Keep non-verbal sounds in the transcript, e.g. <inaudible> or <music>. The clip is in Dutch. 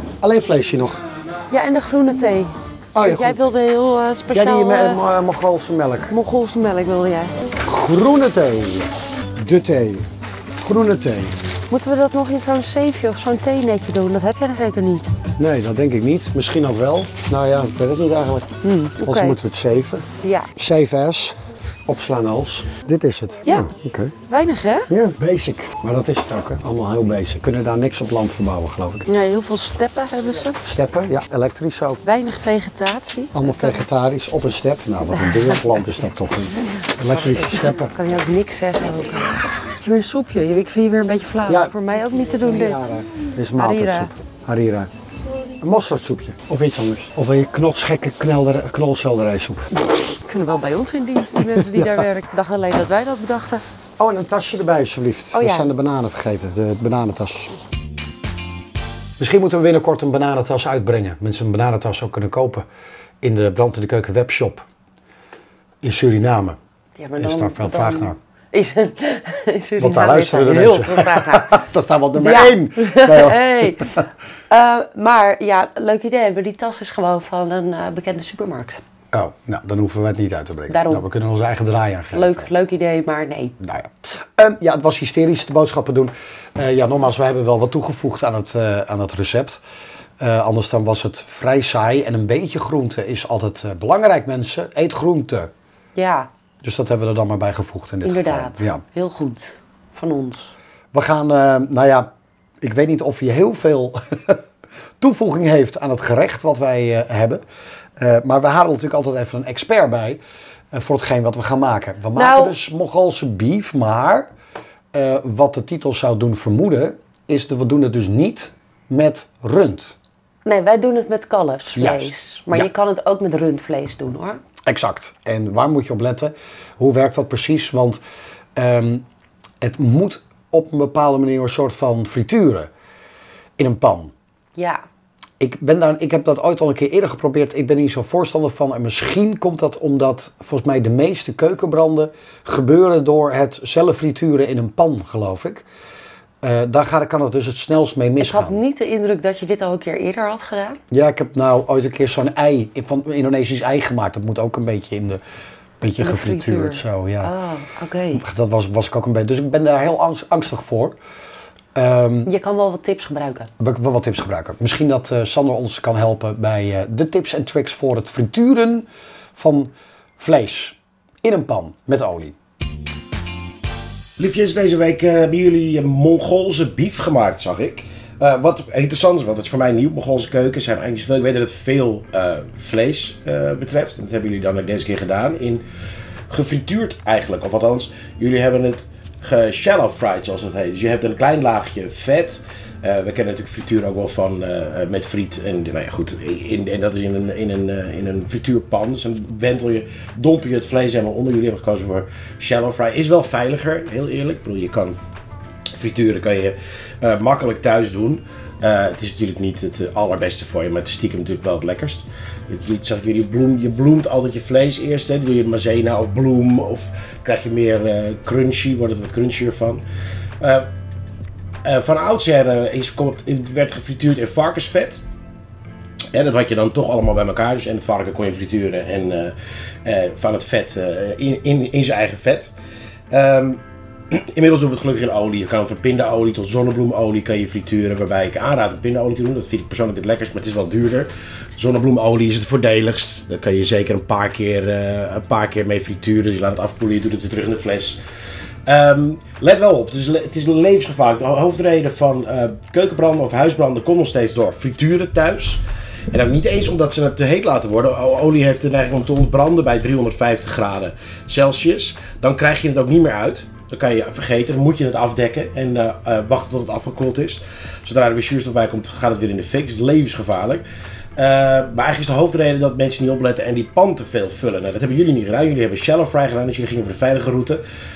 alleen vleesje nog. Oh, Ja, en de groene thee. Want ja, Oh, Dus jij goed. wilde heel eh, Jij speciaal... die eh, met Mongoolse melk. Mongoolse melk wilde jij. Groene thee. De thee. Groene thee. Moeten we dat nog in zo'n zeefje of zo'n theenetje doen? Dat heb jij dan zeker niet. Nee, dat denk ik niet. Misschien ook wel. Nou ja, ik weet het niet eigenlijk. Anders Hmm, oké. moeten we het zeven. Ja. Zeven S. Opslaan als. Dit is het. Ah, Ja. Oké. Weinig, hè? Ja, basic. Maar dat is het ook, hè? Allemaal heel basic. Kunnen daar niks op land verbouwen, geloof ik. Ja, heel veel steppen hebben ze. Steppen, ja, elektrisch ook. Weinig vegetatie. Allemaal vegetarisch op een step. Nou, wat een ding land is dat toch? Elektrische steppen. Kan je ook niks zeggen. Ook. Het is weer een soepje. Ik vind je weer een beetje flauw. Ja. Voor mij ook niet te doen dit. Harira. Dit is maaltijdsoep. Harira. Een mosterdsoepje. Of iets anders. Of een knotsgekke knelder- knolselderijsoep. Kunnen wel bij ons in dienst, die mensen die <laughs> daar werken. Ik dacht alleen dat wij dat bedachten. Oh, en een tasje erbij, alsjeblieft. Oh, We ja. zijn de bananen vergeten, de bananentas. Misschien moeten we binnenkort een bananentas uitbrengen. Mensen een bananentas ook kunnen kopen in de Brand in de Keuken webshop in Suriname. Ja, maar Er is daar veel vraag naar. Is, <laughs> is jullie Want daar luisteren de heel mensen. veel vraag naar. <laughs> <laughs> Dat staat wel nummer Ja. één. Nee, hoor. <laughs> Hey. Eh, maar ja, leuk idee. Maar die tas is gewoon van een eh, bekende supermarkt. Oh, nou, dan hoeven we het niet uit te brengen. Daarom. Nou, we kunnen onze eigen draai aan geven. Leuk, leuk idee, maar nee. Nou ja. Ehm, ja, het was hysterisch, de boodschappen doen. Eh, ja, nogmaals, wij hebben wel wat toegevoegd aan het, eh, aan het recept. Eh, anders dan was het vrij saai. En een beetje groente is altijd eh, belangrijk, mensen. Eet groente. Ja, Dus dat hebben we er dan maar bij gevoegd in dit inderdaad. geval. Ja. Heel goed. Van ons. We gaan, eh, nou ja, ik weet niet of je heel veel <laughs> toevoeging heeft aan het gerecht wat wij eh, hebben. Eh, maar we halen natuurlijk altijd even een expert bij. Eh, eh, voor hetgeen wat we gaan maken. We Nou- maken dus Mongoolse beef, maar eh, wat de titel zou doen vermoeden, is dat we doen het dus niet met rund. Nee, wij doen het met kalfsvlees. Juist, Maar ja. je kan het ook met rundvlees doen hoor. Exact. En waar moet je op letten? Hoe werkt dat precies? Want ehm, het moet op een bepaalde manier een soort van frituren in een pan. Ja. Ik, ben daar, ik heb dat ooit al een keer eerder geprobeerd. Ik ben hier zo'n voorstander van. En misschien komt dat omdat volgens mij de meeste keukenbranden gebeuren door het zelf frituren in een pan, geloof ik. Eh, daar gaat, kan het dus het snelst mee Ik had misgaan. niet de indruk dat je dit al een keer eerder had gedaan. Ja, ik heb nou ooit een keer zo'n ei in- van Indonesisch ei gemaakt. Dat moet ook een beetje in de beetje In de gefrituurd frituur. zo, ja. Oh, oké. Dat was, was ik ook een beetje. Dus ik ben daar heel angst- angstig voor. Ehm Je kan wel wat tips gebruiken. wil ik wel wat tips gebruiken. Misschien dat eh, Sander ons kan helpen bij eh, de tips en tricks voor het frituren van vlees in een pan met olie. Liefjes, deze week eh, hebben jullie een Mongoolse bief gemaakt, zag ik. Eh, wat interessant is, want het is voor mij nieuw. Mongoolse keukens zijn eigenlijk zoveel. Ik weet dat het veel eh, vlees eh, betreft. Dat hebben jullie dan ook deze keer gedaan. In gefrituurd eigenlijk. Of althans, jullie hebben het ge-shallow fried, zoals dat heet. Dus je hebt een klein laagje vet. Eh, we kennen natuurlijk frituur ook wel van eh, eh, met friet. En nou ja, goed, in, en dat is in een, in, een, eh, in een frituurpan. Dus dan wentel je, domp je het vlees helemaal onder. Jullie hebben gekozen voor shallow fry. Is wel veiliger, heel eerlijk. Ik bedoel, je kan frituren kan je eh, makkelijk thuis doen. Eh, het is natuurlijk niet het eh, allerbeste voor je, maar het is stiekem natuurlijk wel het lekkerst. Je- Je, zag jullie bloem, je bloemt altijd je vlees eerst. Hè? Doe je mazena of bloem of krijg je meer eh, crunchy, wordt het wat crunchier van. Eh, eh, van oudsher eh, is, komt, werd gefrituurd in varkensvet. En dat had je dan toch allemaal bij elkaar. Dus en het varken kon je frituren en eh, eh, van het vet eh, in, in, in zijn eigen vet. Ehm, <clears throat> Inmiddels doen we het gelukkig in olie. Je kan van pindaolie tot zonnebloemolie kan je frituren. Waarbij ik aanraad om pindaolie te doen. Dat vind ik persoonlijk het lekkerst, maar het is wel duurder. Zonnebloemolie is het voordeligst. Daar kan je zeker een paar keer, eh, een paar keer mee frituren. Dus je laat het afkoelen, je doet het weer terug in de fles. Ehm, let wel op, het is, le- het is levensgevaarlijk. De ho- hoofdreden van eh, keukenbranden of huisbranden komt nog steeds door frituren thuis. En dan niet eens omdat ze het te heet laten worden. O- Olie heeft de neiging om te ontbranden bij 350 graden Celsius. Dan krijg je het ook niet meer uit. Dan kan je vergeten, dan moet je het afdekken en eh, eh, wachten tot het afgekoeld is. Zodra er weer zuurstof bij komt, gaat het weer in de fik. Het is levensgevaarlijk. Eh, maar eigenlijk is de hoofdreden dat mensen niet opletten en die pan te veel vullen. Nou, dat hebben jullie niet gedaan. Jullie hebben shallow fry gedaan, dus jullie gingen voor de veilige route.